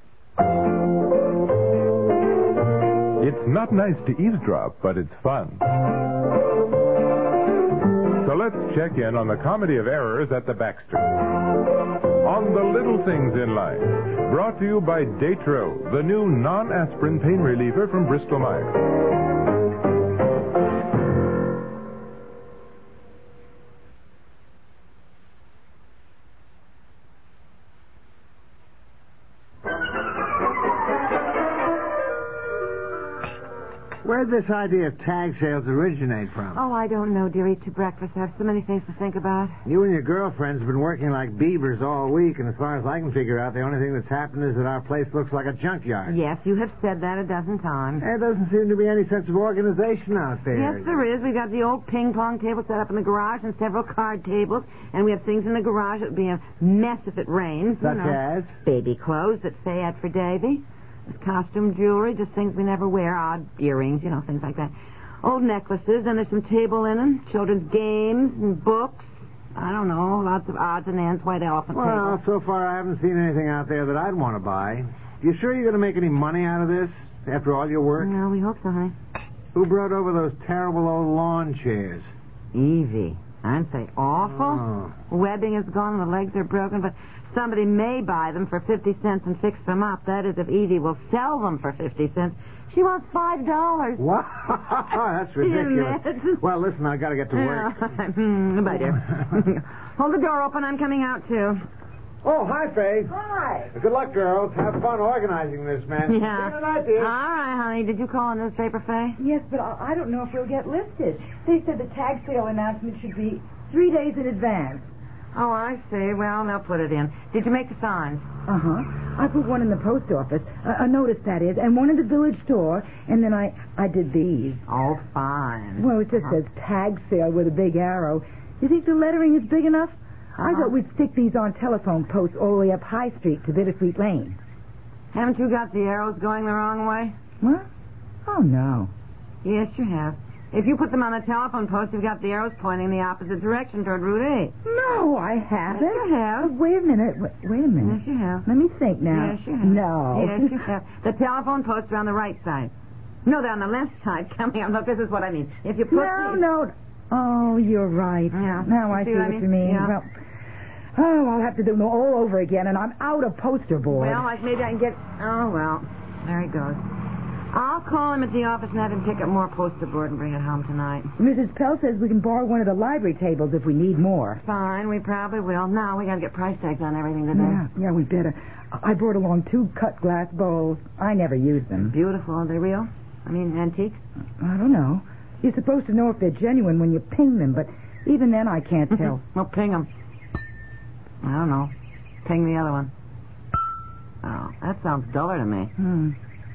It's not nice to eavesdrop, but it's fun. So let's check in on the comedy of errors at the Baxter. On the little things in life. Brought to you by Datro, the new non aspirin pain reliever from Bristol Myers. Where'd this idea of tag sales originate from? Oh, I don't know, dearie. To breakfast, I have so many things to think about. You and your girlfriend's been working like beavers all week, and as far as I can figure out, the only thing that's happened is that our place looks like a junkyard. Yes, you have said that a dozen times. There doesn't seem to be any sense of organization out there. Yes, there is. We've got the old ping pong table set up in the garage and several card tables, and we have things in the garage that would be a mess if it rains. you Such know. as? baby clothes that say "Ed for Davy," costume jewelry, just things we never wear, odd earrings, you know, things like that. Old necklaces, and there's some table linen, children's games and books. I don't know, lots of odds and ends, white elephant Well, table. so far I haven't seen anything out there that I'd want to buy. You sure you're going to make any money out of this after all your work? No, we hope so, honey. Who brought over those terrible old lawn chairs? Oh. Easy. Aren't they awful? Webbing is gone, the legs are broken, but somebody may buy them for 50 cents and fix them up. That is, if Evie will sell them for 50 cents. She wants $5. What? That's ridiculous. Imagine. Well, listen, I've got to get to work. Yeah. Hmm, Goodbye, dear. Hold the door open. I'm coming out, too. Oh, hi, Faye. Hi. Good luck, girls. Have fun organizing this, man. Yeah. Uh, Good All night, dear. right, honey. Did you call a newspaper, Faye? Yes, but I I don't know if you'll get listed. They said the tag sale announcement should be three days in advance. Oh, I see. Well, they'll put it in. Did you make the signs? Uh huh. I put one in the post office, a, a notice that is, and one in the village store, and then I I did these. Oh, fine. Well, it just says tag sale with a big arrow. You think the lettering is big enough? I thought we'd stick these on telephone posts all the way up High Street to Bittersweet Lane. Haven't you got the arrows going the wrong way? What? Oh no. Yes, you have. If you put them on the telephone post, you've got the arrows pointing the opposite direction toward Route 8. No, I haven't. Yes, you have. Wait a minute. Wait, wait a minute. Yes, you have. Let me think now. Yes, you have. No. Yes, you have. The telephone posts are on the right side. No, they're on the left side. Come here. Look, this is what I mean. If you put No, these- no. Oh, you're right. Yeah. Now Mm. I See see what I what mean? you mean. Yeah. Well, oh, I'll have to do them all over again, and I'm out of poster board. Well, like maybe I can get. Oh well, there he goes. I'll call him at the office and have him pick up more poster board and bring it home tonight. Mrs. Pell says we can borrow one of the library tables if we need more. Fine, we probably will. Now we got to get price tags on everything today. Yeah, yeah, we better. I brought along two cut glass bowls. I never use them. Beautiful. Are they real? I mean, antique. I don't know. You're supposed to know if they're genuine when you ping them, but even then I can't tell. Well, ping him. I don't know. Ping the other one. Oh, that sounds duller to me. Hmm.